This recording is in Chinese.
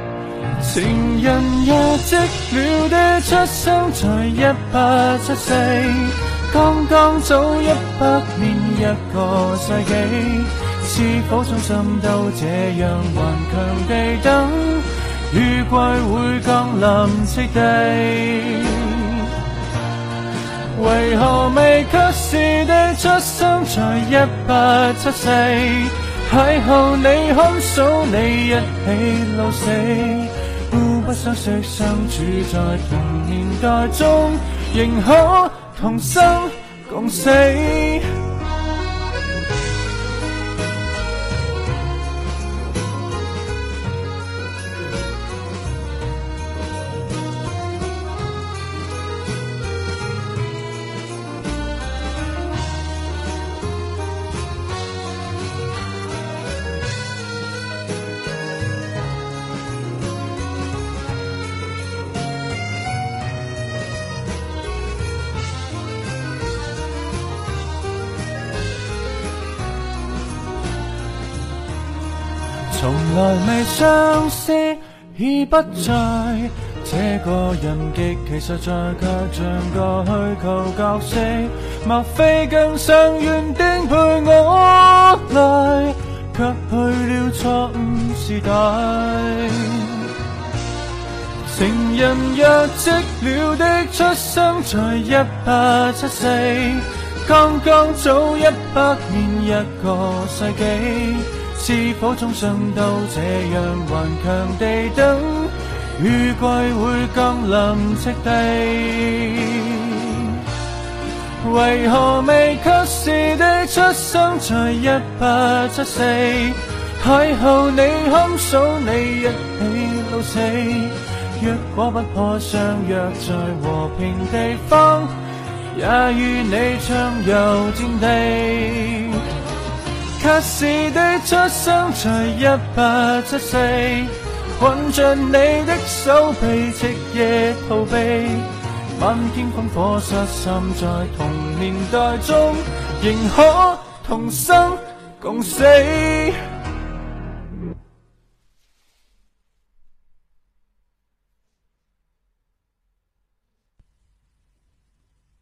情人若寂了的出生在一八七四，刚刚早一百年一个世纪。是否众心都这样顽强地等？雨季会降临湿地？为何未及时地出生在一八七四？邂逅你看守你一起老死，互不相识相处在同年代中，仍可同生共死。相思已不再，这个人极其实在，却像个虚构角色。莫非更想原定陪我来，却去了错误时代。成人若寂了的出生在一八七四，刚刚早一百年一个世纪。是否终生都这样顽强地等？雨季会降临赤地，为何未及时地出生在一八七四？太后你肯数，你一起老死。若果不破相约在和平地方，也与你畅游战地。恰是的，出生在一八七四，挽着你的手臂，彻夜逃避。漫天烽火，失散在同年代中，仍可同生共死。